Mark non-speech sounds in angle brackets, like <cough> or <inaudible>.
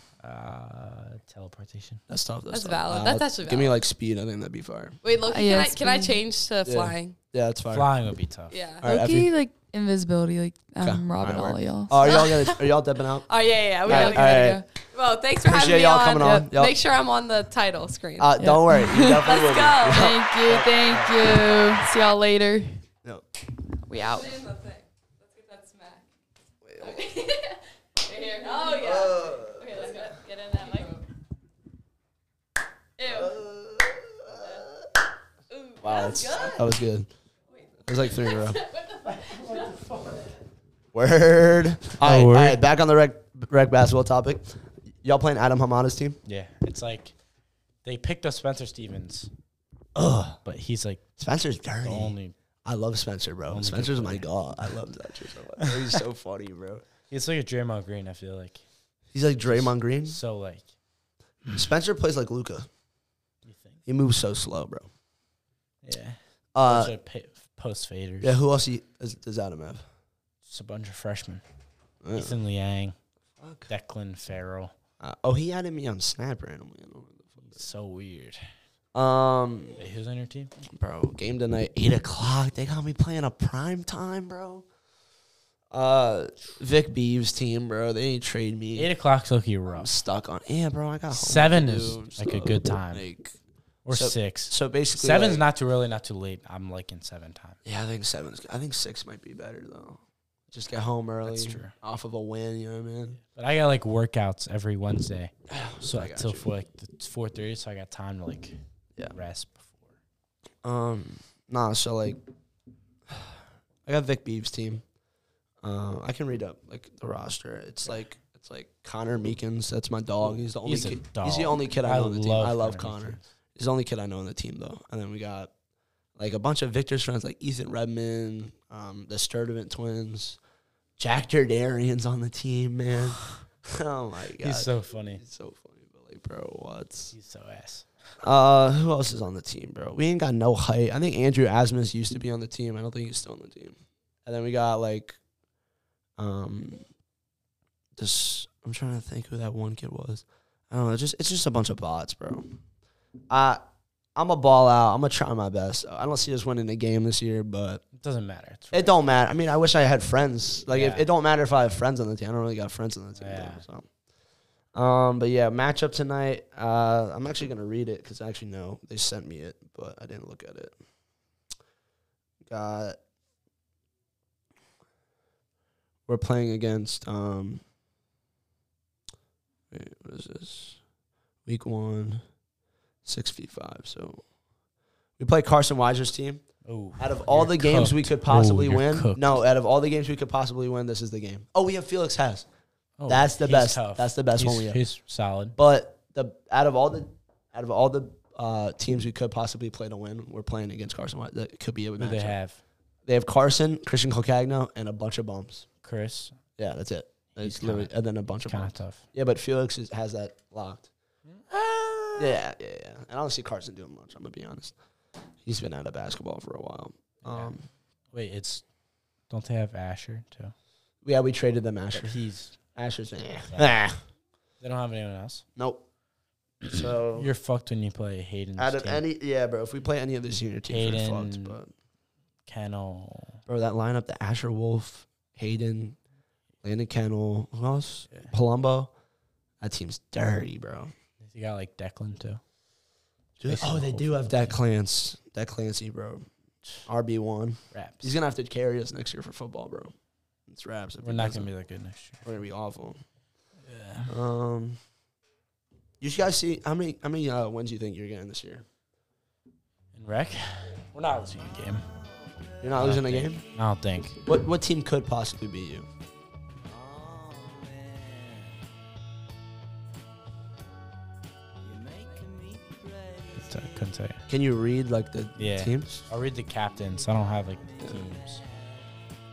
Uh, teleportation. that's tough. that's tough. valid. Uh, That's actually Give me valid. like speed. I think that'd be fire. wait, Loki, Uh, yeah, can I can I speed. change to Yeah. flying? Yeah, that's fire. Flying would be tough. Yeah. All right, Loki, Effie. like invisibility, like Okay. um, robbing Alright, all y'all. word. Oh, are y'all gonna, are y'all dipping <laughs> out? Oh yeah, yeah, yeah. We All gotta right, go. all we right. gotta go. Well, thanks for Appreciate having me y'all on. coming on. Yep. Make sure I'm on the title screen. Uh, Don't worry. You definitely will Let's be. go. thank you, thank you. See y'all later. No. We out. Let's get that smack. Right <laughs> here. Oh yeah. Okay, let's go. Get in that mic. Ew. <laughs> <laughs> Ooh, Wow, that that's, was good. Oh, that was good. It was like three in <laughs> a row. Word. All right, all Oh, word. right, back on the rec, rec basketball topic. Y'all playing Adam Hamada's team? Yeah, it's like they picked up Spencer Stevens, Ugh. but he's like Spencer's the dirty. only. I love Spencer, bro. Only Spencer's good my player. god. I love Spencer so much. He's <laughs> so funny, bro. He's like a Draymond Green. I feel like He's like Draymond Green. so like Spencer plays like Luca. you think. He moves so slow, bro. Yeah, Uh, Those are pa- post faders. yeah. Who else he, is, does Adam have? It's a bunch of freshmen. Uh, Ethan Liang, fuck. Declan Farrell. Uh, oh, he added me on Snap randomly. I don't know who the So weird. fuck- Um, Wait, who's on your team? bro, game tonight, eight o'clock. They got me playing a prime time, bro. Uh, Vic Beeves' team, bro. They ain't trade me. Eight o'clock's looking I'm rough, stuck on. Yeah, bro. I got homework to Seven is, do and like, a stuff. good time. Like, or So- six. so basically, Seven's like- not too early, not too late. I'm liking seven time. Yeah, I think seven's. I think six might be better though. Just get home early. That's true. Off of a win, you know what I mean? <sighs> But I got like workouts every Wednesday, so I got until you. for like four thirty. So I got time to like Yeah. rest before. Um, nah. So like, I got Vic Beeves' team. Um, I can read up like the roster. It's like it's like Connor Meekins. That's my dog. He's the only He's a kid. dog. He's the only kid I, know on the team. I love Connor. Jenkins. He's the only kid I know on the team though. And then we got like a bunch of Victor's friends, like Ethan Redmond, um, the Sturdivant twins, Jack Dardarian's on the team, <sighs> man. <laughs> oh my god, He's so funny. It's so funny, but like, bro, what's He's so ass. uh, who else is on the team, bro? We ain't got no height. I think Andrew Asmus used to be on the team. I don't think he's still on the team. And then we got like, um, this. I'm trying to think who that one kid was. I don't know. It's just it's just a bunch of bots, bro. I I'm a ball out. I'm gonna try my best. I don't see us winning a game this year, but It doesn't matter. It's it don't matter. I mean, I wish I had friends. Like, if, Yeah. it don't matter if I have friends on the team. I don't really got friends on the team. Yeah. though, so, um, but yeah, matchup tonight. Uh, I'm actually gonna read it because I actually know they sent me it, but I didn't look at it. Got. We're playing against. Um, wait, what is this? Week one, six v five. So, we play Carson Weiser's team. Oh, Out of all you're the games we cooked. could possibly Oh, you're win, cooked. no. Out of all the games we could possibly win, this is the game. Oh, we have Felix Hess. Oh, That's the he's best. tough. That's the best he's, one we have. He's solid. But the out of all the out of all the uh, teams we could possibly play to win, we're playing against Carson. White. That could be a Who matchup. they have? They have Carson, Christian Colcagno, and a bunch of bums. Chris. Yeah, that's it. It's He's literally, kinda- and then a bunch of Kind bums. of tough. Yeah, but Felix is, has that locked. Yeah, yeah, yeah. And I don't see Carson doing much. I'm gonna be honest. He's been out of basketball for a while. Um, Wait, it's don't they have Asher too? yeah, we traded them But Asher. he's Asher's been. Yeah. they don't have anyone else. Nope. <clears throat> So You're fucked when you play Hayden. out of any, yeah, bro. If we play any of this junior team, we're fucked. Hayden. But Kennel, bro, that lineup: the Asher Wolf, Hayden, Landon Kennel, who else? Palumbo. That team's dirty, bro. you got like Declan too. Jason oh, they do have Holfield. that Clance, that Clancy, bro. RB one. Raps. He's gonna have to carry us next year for football, bro. It's raps. if We're he not doesn't. gonna be that good next year. We're gonna be awful. Yeah. Um, you guys see how many how many uh, wins you think you're getting this year? And Rec, we're not losing a game. You're not I don't losing a think- game. I don't think. What what team could possibly beat you? It's- I couldn't tell you. Can you read like the Yeah. teams? I'll read the captains. I don't have like teams.